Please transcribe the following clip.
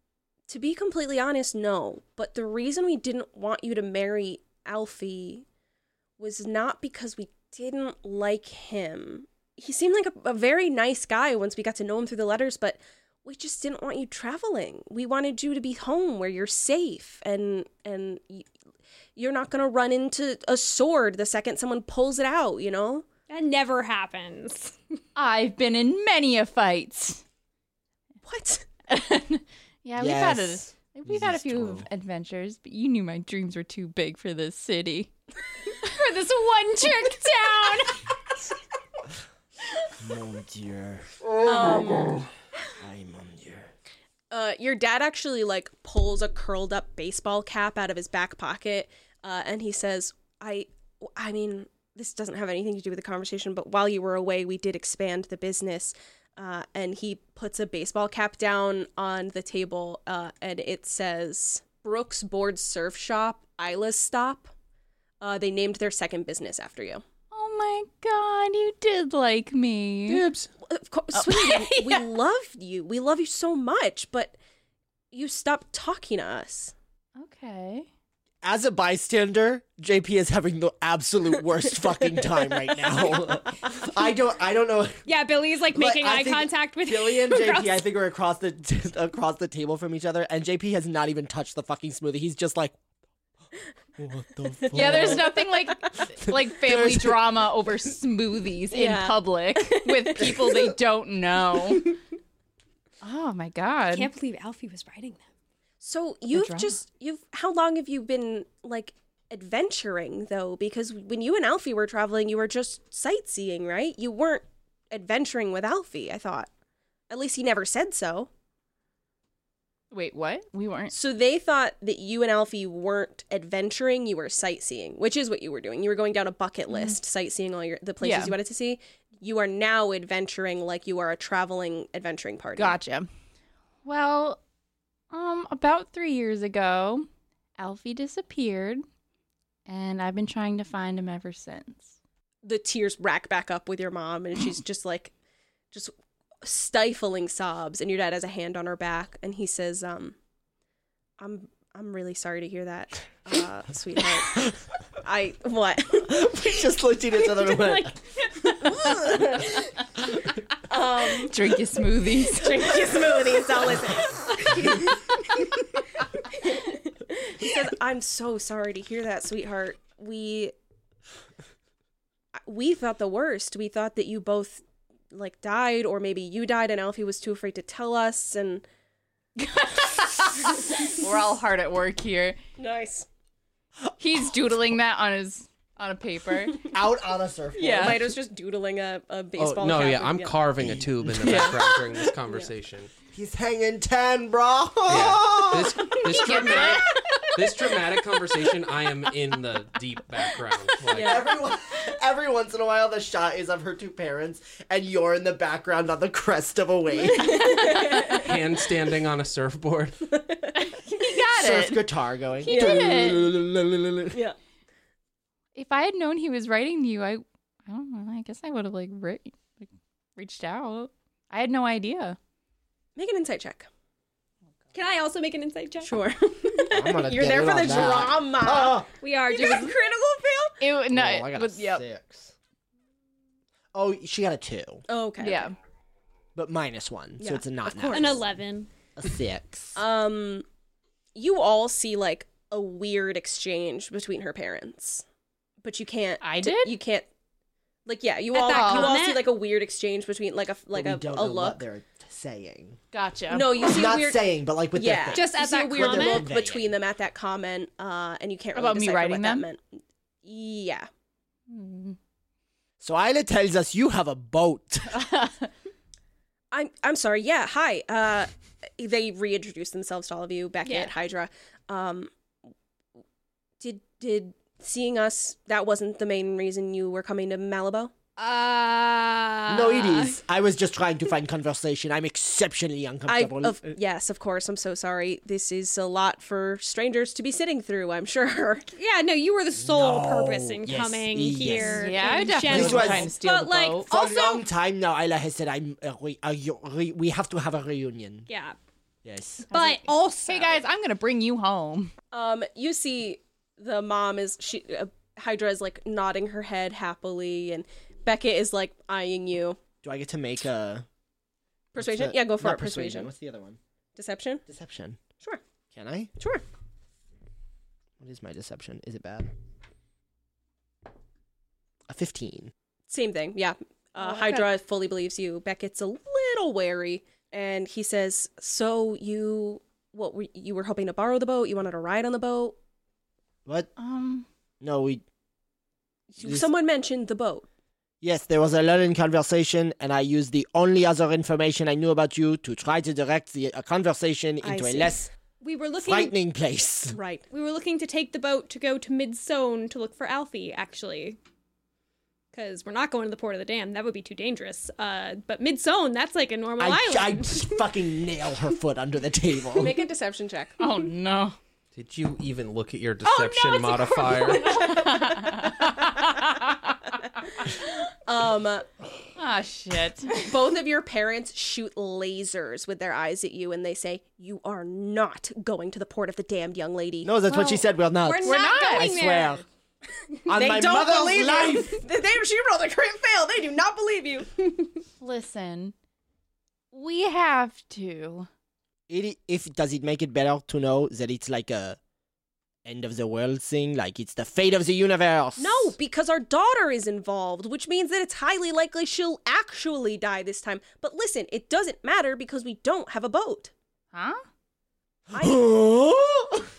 to be completely honest, no. But the reason we didn't want you to marry Alfie was not because we didn't like him. He seemed like a, a very nice guy once we got to know him through the letters, but we just didn't want you traveling. We wanted you to be home where you're safe and and y- you're not going to run into a sword the second someone pulls it out, you know? That never happens. I've been in many a fight. What? yeah, we've had a Yes, we've had a this is few true. adventures, but you knew my dreams were too big for this city. For this one trick town. Mon dieu. Um, I mon dieu. uh, your dad actually like pulls a curled up baseball cap out of his back pocket uh, and he says i i mean this doesn't have anything to do with the conversation, but while you were away, we did expand the business. Uh, and he puts a baseball cap down on the table uh, and it says Brooks Board Surf Shop, Isla's Stop. Uh, they named their second business after you. Oh my god, you did like me. Dibs. Of course, sweetie, we- we love you. We love you so much, but you stopped talking to us. Okay. As a bystander, JP is having the absolute worst fucking time right now. I don't. I don't know. Yeah, Billy's like Like, making I eye think contact with Billy and across- JP, I think, are across the across the table from each other, and JP has not even touched the fucking smoothie. He's just like, what the fuck? Yeah, there's nothing like like family There's- drama over smoothies Yeah. in public with people they don't know. Oh my I god. can't believe Alfie was writing them. So you've drama. just you've how long have you been like adventuring though? Because when you and Alfie were traveling, you were just sightseeing, right? You weren't adventuring with Alfie. I thought, at least he never said so. Wait, what? We weren't. So they thought that you and Alfie weren't adventuring; you were sightseeing, which is what you were doing. You were going down a bucket list, sightseeing all your the places Mm-hmm. Yeah. you wanted to see. You are now adventuring like you are a traveling adventuring party. Gotcha. Well, um, about three years ago, Alfie disappeared, and I've been trying to find him ever since. the tears rack back up with your mom and she's just like just stifling sobs and your dad has a hand on her back and he says um i'm i'm really sorry to hear that uh sweetheart i what we just looked at each other and went, um Drink your smoothies. drink your smoothies i'll listen he says i'm so sorry to hear that sweetheart we we thought the worst. We thought that you both like died, or maybe you died and Alfie was too afraid to tell us. And We're all hard at work here. nice, He's doodling that on his on a paper. out on a surfboard. Yeah. Mito's just doodling a, a Oh baseball. no, cap yeah, with- I'm carving a tube in the background during this conversation. He's hanging ten, bro. Yeah, this this dramatic, this dramatic conversation. I am in the deep background. Like, Everyone, every once in a while, the shot is of her two parents, and you're in the background on the crest of a wave. hand standing on a surfboard. he got Surf it. guitar going. He did Yeah. If I had known he was writing to you, I, I don't know. I guess I would have like, re- like reached out. I had no idea. Make an insight check. Can I also make an insight check? Sure. I'm gonna You're get there in for on the that. drama. Oh, We are you got critical just fail. It w- no, oh, I got a but, yeah, six. Oh, she got a two, Oh, okay. yeah. but minus one, so Yeah, it's a not of course. an eleven. A six. Um, you all see like a weird exchange between her parents, but you can't. I d- did? You can't. Like yeah, you At all you that all see comment? like a weird exchange between like a like a, But we don't a know what look. they're saying. Gotcha. No, you see a not weird saying, but like with their Yeah. face. Just at you see that a weird comment. look between them at that comment, uh, and you can't really About me decipher writing what them? that meant. Yeah. Hmm. So Isla tells us you have a boat. I'm I'm sorry. Yeah. Hi. Uh, they reintroduced themselves to all of you back Yeah. at Hydra. Um, did did seeing us that wasn't the main reason you were coming to Malibu? Uh, no, it Ah. is. I was just trying to find conversation. I'm exceptionally I uncomfortable. of yes, of course. I'm so sorry. This is a lot for strangers to be sitting through. I'm sure. Yeah, no, you were the sole No. purpose in Yes. coming Yes. here. Yeah, I in definitely was general. trying to steal but the like, boat. For also, a long time now, Isla has said, "I'm a re- a u- re- we have to have a reunion." yeah, Yes. but also, Hey guys, I'm gonna bring you home. Um, you see, the mom is she uh, Hydra is like nodding her head happily, and Becca is like eyeing you. Do I get to make a Persuasion? what's the- yeah, go for not it. Persuasion. What's the other one? Deception? Deception. Sure. Can I? Sure. What is my deception? Is it bad? A fifteen. Same thing. Yeah. Uh, Oh, okay. Hydra fully believes you. Beckett's a little wary, and he says, "So you, what were you were hoping to borrow the boat? You wanted a ride on the boat? What? Um, No, we. You- This- Someone mentioned the boat. Yes, there was a learning conversation, and I used the only other information I knew about you to try to direct the a conversation I into a see. less we were looking. frightening place. Right. We were looking to take the boat to go to Midzone to look for Alfie. Actually, because we're not going to the port of the dam. That would be too dangerous. Uh, but mid zone, that's like a normal I, I island. just fucking nail her foot under the table. Make a deception check. Oh no. Did you even look at your deception modifier? Um, Ah shit. both of your parents shoot lasers with their eyes at you, and they say, "You are not going to the port of the damned, young lady." no, that's what she said. Well, no. we're, not, I going there. swear. On they my don't mother's believe life. you. They, she rolled a crit fail. They do not believe you. Listen, we have to. It, i- if does it make it better to know that it's like a end of the world thing, like it's the fate of the universe? No, because our daughter is involved, which means that it's highly likely she'll actually die this time. But listen, it doesn't matter because we don't have a boat. Huh?